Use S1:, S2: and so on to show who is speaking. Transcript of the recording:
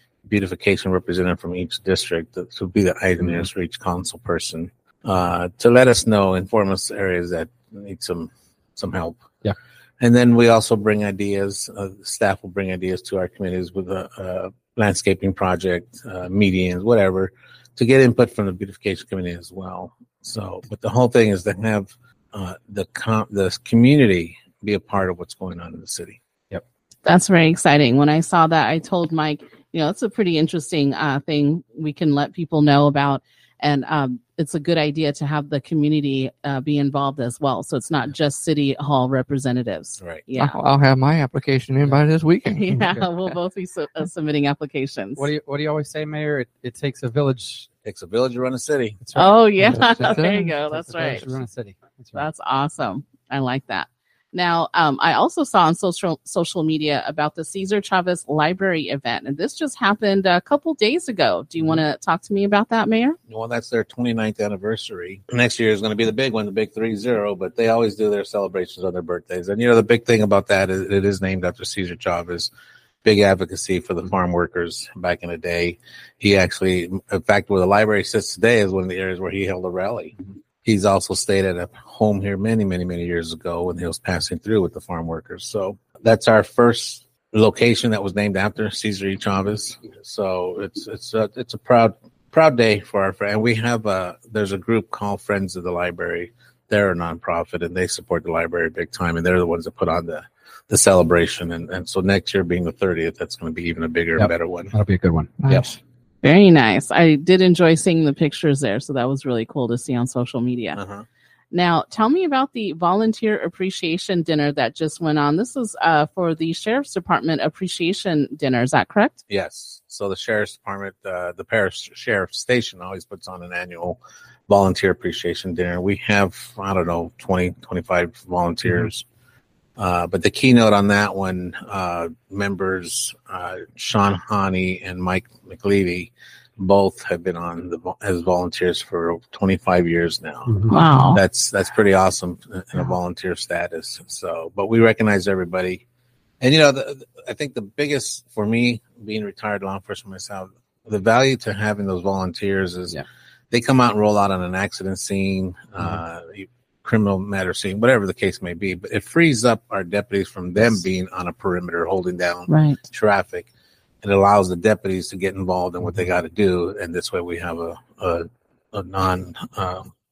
S1: beautification representative from each district that to be the item
S2: Mhm.
S1: for each council person uh, to let us know, inform us areas that need some some help.
S2: Yeah.
S1: and then we also bring ideas. Uh, staff will bring ideas to our committees with a, a landscaping project, uh, medians, whatever, to get input from the beautification committee as well. So, but the whole thing is to have uh, the com- the community be a part of what's going on in the city.
S3: Yep, that's very exciting. When I saw that, I told Mike, you know, it's a pretty interesting uh, thing we can let people know about. And um, it's a good idea to have the community uh, be involved as well. So it's not just city hall representatives.
S1: Right.
S3: Yeah.
S4: I'll, I'll have my application in by this weekend.
S3: Yeah, we'll both be su- uh, submitting applications.
S2: What do you What do you always say, Mayor? It, it takes a village.
S1: It Takes a village to run a city.
S2: That's right.
S3: Oh, yeah. There you go. That's
S2: takes a
S3: right.
S2: to run a city. That's right.
S3: That's awesome. I like that. Now, um, I also saw on social social media about the Cesar Chavez Library event, and this just happened a couple days ago. Do you want to talk to me about that, Mayor?
S1: Well, that's their 29th anniversary. Next year is going to be the big one, the big 3 0, but they always do their celebrations on their birthdays. And, you know, the big thing about that is it is named after Cesar Chavez. Big advocacy for the farm workers back in the day. He actually, in fact, where the library sits today is one of the areas where he held a rally. He's also stayed at a home here many, many, many years ago when he was passing through with the farm workers. So that's our first location that was named after Cesar E. Chavez. So it's it's a it's a proud proud day for our friend. And we have a there's a group called Friends of the Library. They're a nonprofit and they support the library big time. And they're the ones that put on the the celebration. And and so next year being the 30th, that's going to be even a bigger
S2: Yep.
S1: better one.
S2: That'll be a good one.
S4: Nice.
S3: Very nice. I did enjoy seeing the pictures there, so that was really cool to see on social media.
S1: Uh-huh.
S3: Now, tell me about the volunteer appreciation dinner that just went on. This is uh, for the Sheriff's Department appreciation dinner. Is that correct?
S1: Yes. So the sheriff's department, uh, the Perris sheriff's station always puts on an annual volunteer appreciation dinner. We have, I don't know, 20, 25 volunteers. Uh, but the keynote on that one, uh, members, uh, Sean Honey and Mike McLeavy both have been on the, as volunteers for 25 years now.
S2: Mhm.
S3: Wow.
S1: That's that's pretty awesome in a volunteer status. So, but we recognize everybody, and you know, the, the- I think the biggest for me being retired law enforcement myself, the value to having those volunteers is
S2: Yeah.
S1: they come out and roll out on an accident scene, uh, criminal matter scene, whatever the case may be. But it frees up our deputies from them being on a perimeter holding down
S3: Right.
S1: traffic. It allows the deputies to get involved in what they got to do, and this way we have a a, a non uh,